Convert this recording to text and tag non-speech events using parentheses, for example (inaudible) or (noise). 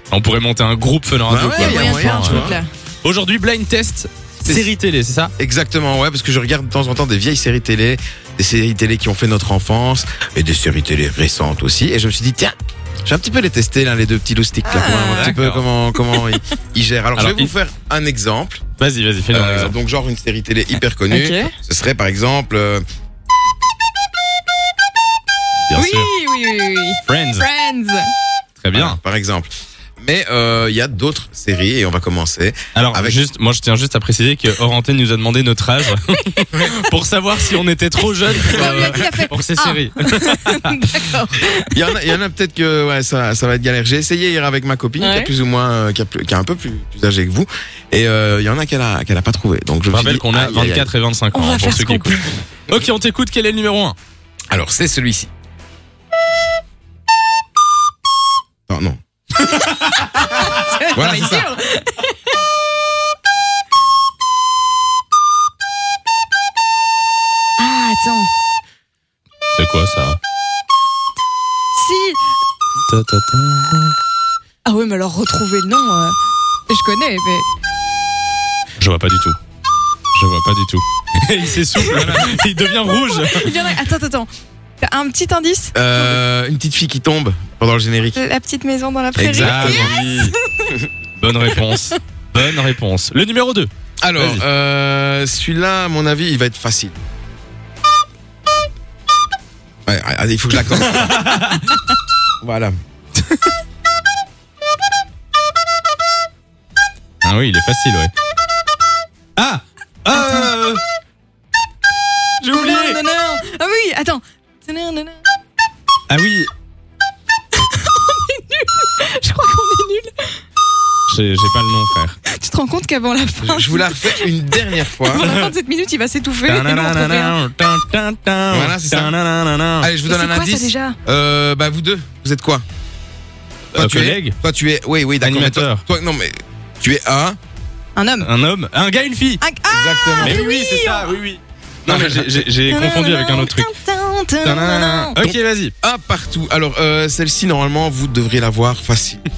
On pourrait monter un groupe Fun Radio. Bah ouais, quoi. il y a Moyen de faire un moyen, truc ouais. là. Aujourd'hui, blind test, série télé, c'est ça Exactement, ouais, parce que je regarde de temps en temps des vieilles séries télé, des séries télé qui ont fait notre enfance et des séries télé récentes aussi. Et je me suis dit, tiens. Je vais un petit peu les tester, là, les deux petits loustiques, là, pour voir un petit peu Ah, d'accord. comment, comment ils, ils gèrent. Alors, Alors, je vais il- vous faire un exemple. Vas-y, vas-y, fais-nous un Euh, exemple. donc, genre, une série télé hyper connue. Ok. Ce serait, par exemple, euh, Bien Oui, sûr. oui, oui, oui, oui. Friends, Friends. très bien. voilà, par exemple. Mais euh, il y a d'autres séries et on va commencer. Alors, Avec- juste, moi, je tiens juste à préciser que hors antenne nous a demandé notre (laughs) âge (laughs) pour savoir si on était trop jeune pour, Comme il a euh, dit, il (laughs) a fait. pour ces Ah. séries. D'accord. Il y en a, il y en a peut-être que ouais, ça, ça va être galère. J'ai essayé hier avec ma copine qui Ouais. a plus ou moins, euh, qui, a plus- qui est un peu plus, plus âgée que vous, et euh, il y en a qu'elle a, qu'elle a pas trouvé. Donc Je je me suis rappelle dit, qu'on a aïe, aïe, aïe. 24 et 25 On ans hein, va pour faire ceux ce qui qu'on peut. écoutent. Ok, on t'écoute, quel est le numéro 1 Alors c'est celui-ci. Non, non. voilà, c'est ça. Ah, attends. C'est quoi ça Si. Ah ouais, mais alors retrouver le nom. euh, Je connais, mais. Je vois pas du tout. Je vois pas du tout. (laughs) il s'essouffle, hein. il (laughs) devient rouge. Il y en a- Attends, attends. T'as un petit indice Euh, une petite fille qui tombe pendant le générique. La petite maison dans la prairie. oui. Bonne réponse. Bonne réponse. Le numéro 2. Alors, Vas-y. euh, celui-là, à mon avis, il va être facile. Ouais, allez, il faut que je la commence. (laughs) voilà. Ah oui, il est facile, ouais. Ah euh, J'ai Non, oublié non, non, non. Ah oui, attends. Non, non, non. Ah oui, Je crois qu'on est nuls. j'ai j'ai pas le nom, frère. Tu te rends compte qu'avant la fin. Je vous la refais une dernière Hein fois. Avant la fin de cette minute, il va s'étouffer. et nous, on retrouvera un. Voilà, Voilà, c'est ça. Allez, je vous Et donne c'est un quoi ça indice. déjà Euh, bah, vous deux, vous êtes quoi Toi, Euh, tu es. collègue Toi, tu es. Oui, oui, d'accord. mais toi- Animateur. Toi, non, mais tu es un. Un homme. Un homme Un gars, une fille Un... Ah Exactement. Mais oui, c'est ça, oui, oui. Non, mais j'ai- j'ai j'ai confondu avec un autre truc. truc. Ok, vas-y. Un partout. Alors, euh, celle-ci, normalement, vous devriez la voir facile. (laughs)